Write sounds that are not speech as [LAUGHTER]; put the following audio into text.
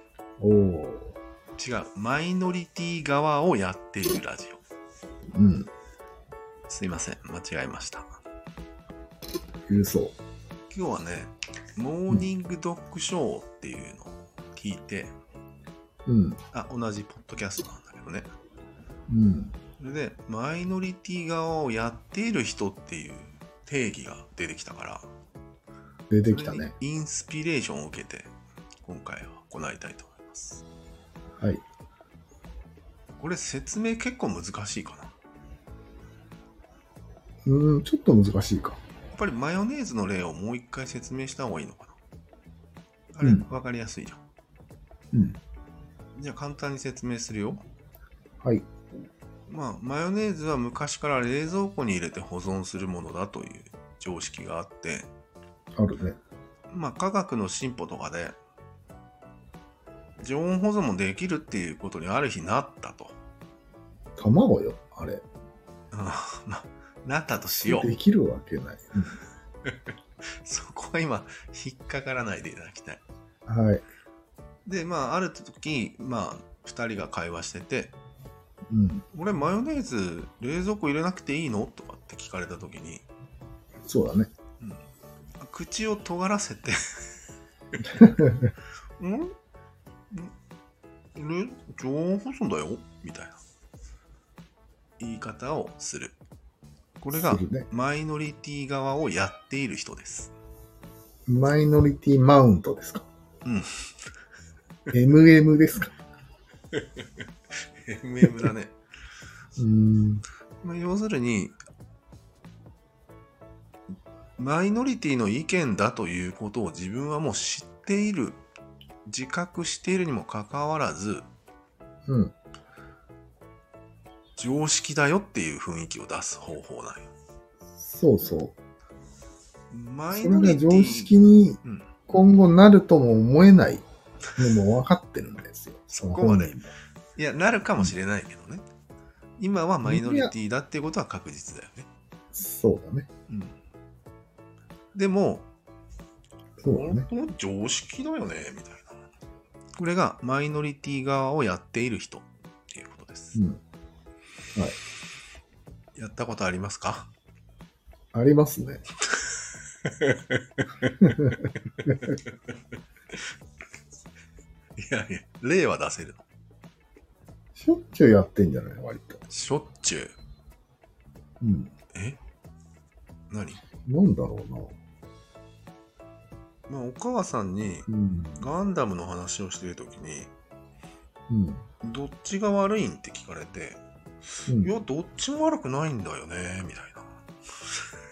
お。違う。マイノリティ側をやっているラジオ。うん。すいません。間違えました。嘘。今日はね、モーニングドッグショーっていうのを聞いて、うん。あ、同じポッドキャストなんだけどね。うん。それで、マイノリティ側をやっている人っていう定義が出てきたから、出てきたね。インスピレーションを受けて、今回は行いたいと思います。はい。これ説明結構難しいかな。やうん、ちょっと難しいか。っぱりマヨネーズの例をもう一回説明した方がいいのかな。あれ、うんわかりやすいじゃん。うん。じゃあ簡単に説明するよ。はい。まあ、マヨネーズは昔から冷蔵庫に入れて保存するものだという常識があって、あるね。まあ、科学の進歩とかで、常温保存もできるっていうことにある日なったと。 [LAUGHS] 卵よ、あれ。あななったとしようで。きるわけない。そこは今、引っかからないでいただきたい。うんはい。で、まあ、ある時、まあ、2人が会話してて、うん。俺、マヨネーズ、冷蔵庫入れなくていいのとかって聞かれた時に、そうだね。うん口を尖らせ [LAUGHS] てんんれ常温保存だよみたいな言い方をするこれがするね。マイノリティ側をやっている人です [LAUGHS] マイノリティマウントですか。うん。 MM ですか。 MM だねうん。まあ要するにマイノリティの意見だということを自分はもう知っている自覚しているにもかかわらずうん。常識だよっていう雰囲気を出す方法なんよ。そうそう。マイそノリれがテ常ィ識にうん、今後なるとも思えないのも分かってるんですよ。そこまで。いや、なるかもしれないけどね。今はマイノリティだっていうことは確実だよね。そうだね。うん、でも、そうだ本ね。当は常識だよね、みたいな。これがマイノリティ側をやっている人っていうことです。うん。やったことありますか [LAUGHS] ありますね。いやいや、例は出せるの。しょっちゅうやってんじゃない割と。しょっちゅう。うん。え何なんだろうな。まあ、お母さんにうん。ガンダムの話をしているときに、うん。どっちが悪いんって聞かれて、うんいや、どっちも悪くないんだよね、みたいな。